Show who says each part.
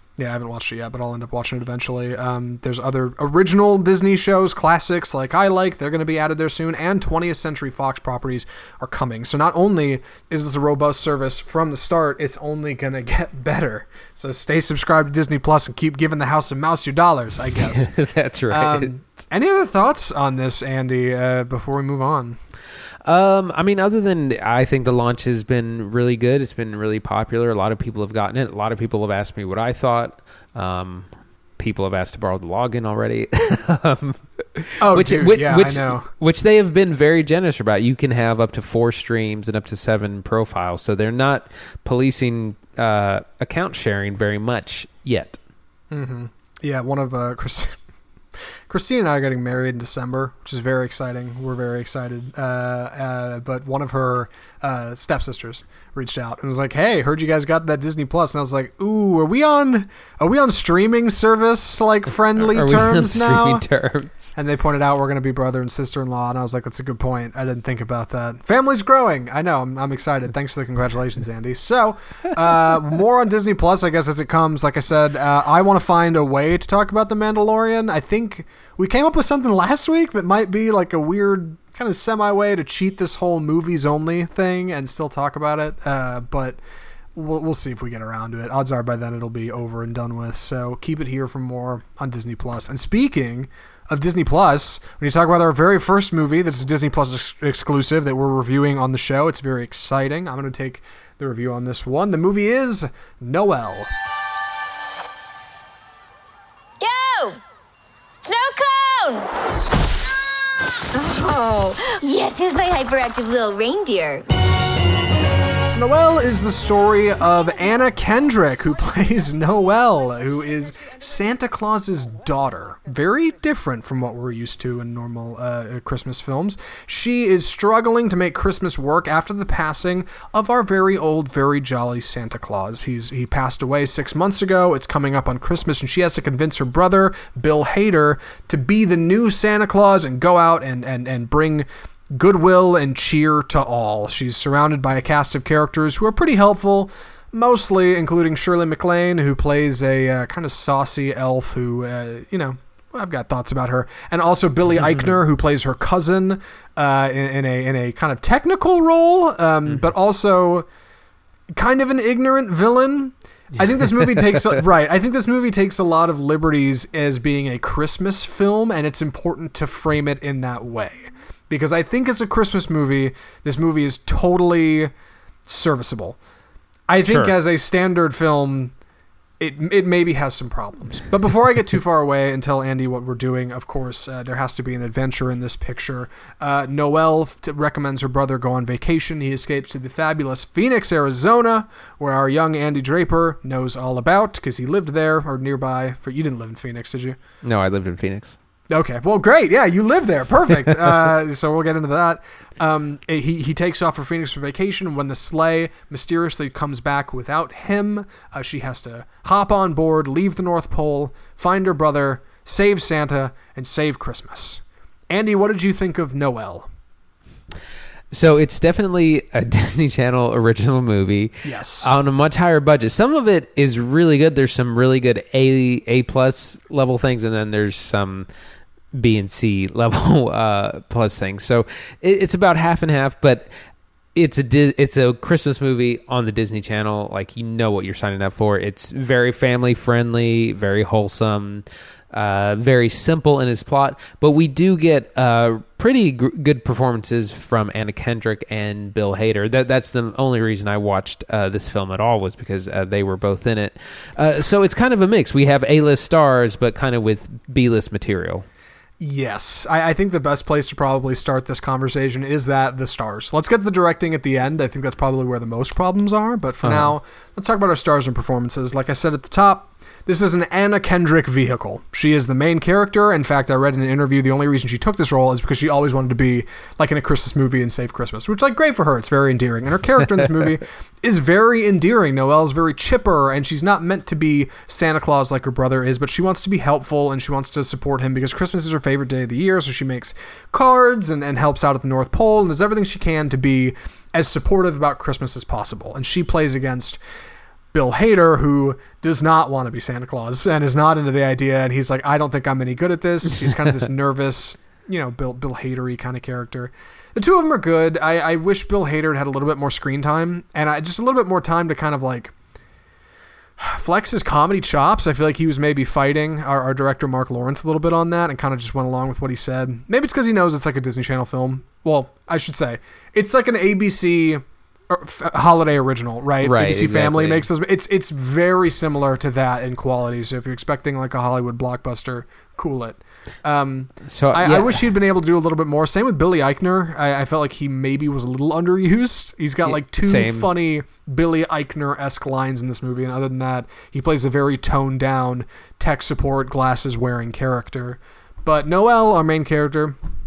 Speaker 1: Yeah, I haven't watched it yet, but I'll end up watching it eventually. Um, there's other original Disney shows, classics like I like, they're going to be added there soon, and 20th Century Fox properties are coming. So not only is this a robust service from the start, it's only going to get better. So stay subscribed to Disney Plus and keep giving the House of Mouse your dollars, I guess.
Speaker 2: That's right. Um,
Speaker 1: any other thoughts on this, Andy, uh, before we move on?
Speaker 2: Um, I mean, other than I think the launch has been really good. It's been really popular. A lot of people have gotten it. A lot of people have asked me what I thought. Um, people have asked to borrow the login already.
Speaker 1: um, oh, which, dude, which, yeah,
Speaker 2: which,
Speaker 1: I know.
Speaker 2: Which they have been very generous about. You can have up to four streams and up to seven profiles, so they're not policing uh, account sharing very much yet.
Speaker 1: Mm-hmm. Yeah, one of uh, Chris. Christine and I are getting married in December, which is very exciting. We're very excited. Uh, uh, but one of her uh, stepsisters reached out and was like, "Hey, heard you guys got that Disney Plus," and I was like, "Ooh, are we on? Are we on streaming service like friendly
Speaker 2: are
Speaker 1: terms now?"
Speaker 2: Terms?
Speaker 1: And they pointed out we're going to be brother and sister in law, and I was like, "That's a good point. I didn't think about that. Family's growing. I know. I'm, I'm excited. Thanks for the congratulations, Andy. So, uh, more on Disney Plus, I guess, as it comes. Like I said, uh, I want to find a way to talk about the Mandalorian. I think we came up with something last week that might be like a weird kind of semi way to cheat this whole movies only thing and still talk about it. Uh, but we'll, we'll see if we get around to it. Odds are by then it'll be over and done with. So keep it here for more on Disney Plus. And speaking of Disney Plus, when you talk about our very first movie that's a Disney Plus ex- exclusive that we're reviewing on the show, it's very exciting. I'm going to take the review on this one. The movie is Noelle.
Speaker 3: Snow cone! Oh, yes, here's my hyperactive little reindeer.
Speaker 1: Noelle is the story of Anna Kendrick, who plays Noelle, who is Santa Claus's daughter. Very different from what we're used to in normal uh, Christmas films. She is struggling to make Christmas work after the passing of our very old, very jolly Santa Claus. He's he passed away six months ago. It's coming up on Christmas, and she has to convince her brother Bill Hader to be the new Santa Claus and go out and and and bring goodwill and cheer to all. She's surrounded by a cast of characters who are pretty helpful, mostly including Shirley MacLaine, who plays a uh, kind of saucy elf who, uh, you know, I've got thoughts about her, and also Billy mm-hmm. Eichner, who plays her cousin uh, in, in, a in a kind of technical role, um, mm-hmm. but also kind of an ignorant villain. I think this movie takes right. I think this movie takes a lot of liberties as being a Christmas film, and it's important to frame it in that way because I think as a Christmas movie, this movie is totally serviceable. I think sure. as a standard film, it it maybe has some problems. But before I get too far away and tell Andy what we're doing, of course, uh, there has to be an adventure in this picture. Uh, Noelle recommends her brother go on vacation. He escapes to the fabulous Phoenix, Arizona, where our young Andy Draper knows all about because he lived there or nearby. For you didn't live in Phoenix, did you?
Speaker 2: No, I lived in Phoenix.
Speaker 1: Okay, well, great. Yeah, you live there. Perfect. Uh, so we'll get into that. Um, he he takes off for Phoenix for vacation. When the sleigh mysteriously comes back without him, uh, she has to hop on board, leave the North Pole, find her brother, save Santa, and save Christmas. Andy, what did you think of Noelle?
Speaker 2: So it's definitely a Disney Channel original movie.
Speaker 1: Yes.
Speaker 2: On a much higher budget. Some of it is really good. There's some really good A A plus level things, and then there's some B and C level uh, plus things. So it, it's about half and half. But it's a it's a Christmas movie on the Disney Channel. Like you know what you're signing up for. It's very family friendly, very wholesome, uh, very simple in its plot. But we do get uh, pretty gr- good performances from Anna Kendrick and Bill Hader. That that's the only reason I watched uh, this film at all was because uh, they were both in it. Uh, so it's kind of a mix. We have A list stars, but kind of with B list material.
Speaker 1: Yes, I, I think the best place to probably start this conversation is that the stars. Let's get to the directing at the end. I think that's probably where the most problems are. But for uh-huh. now, let's talk about our stars and performances. Like I said at the top, this is an Anna Kendrick vehicle. She is the main character. In fact, I read in an interview the only reason she took this role is because she always wanted to be like in a Christmas movie and save Christmas, which is like great for her. It's very endearing, and her character in this movie is very endearing. Noelle's very chipper, and she's not meant to be Santa Claus like her brother is, but she wants to be helpful and she wants to support him because Christmas is her favorite day of the year. So she makes cards and, and helps out at the North Pole and does everything she can to be as supportive about Christmas as possible. And she plays against Bill Hader, who does not want to be Santa Claus and is not into the idea, and he's like, I don't think I'm any good at this. He's kind of this nervous, you know, Bill Bill Hadery kind of character. The two of them are good. I, I wish Bill Hader had a little bit more screen time and I, just a little bit more time to kind of like flex his comedy chops. I feel like he was maybe fighting our, our director Mark Lawrence a little bit on that and kind of just went along with what he said. Maybe it's because he knows it's like a Disney Channel film. Well, I should say it's like an ABC holiday original, right?
Speaker 2: Right,
Speaker 1: ABC Family makes those. It's it's very similar to that in quality. So if you're expecting like a Hollywood blockbuster, cool it. Um,
Speaker 2: So
Speaker 1: I,
Speaker 2: yeah.
Speaker 1: I wish he'd been able to do a little bit more. Same with Billy Eichner. I, I felt like he maybe was a little underused. He's got like two
Speaker 2: same.
Speaker 1: funny Billy Eichner esque lines in this movie, and other than that, he plays a very toned down tech support, glasses wearing character. But Noelle, our main character,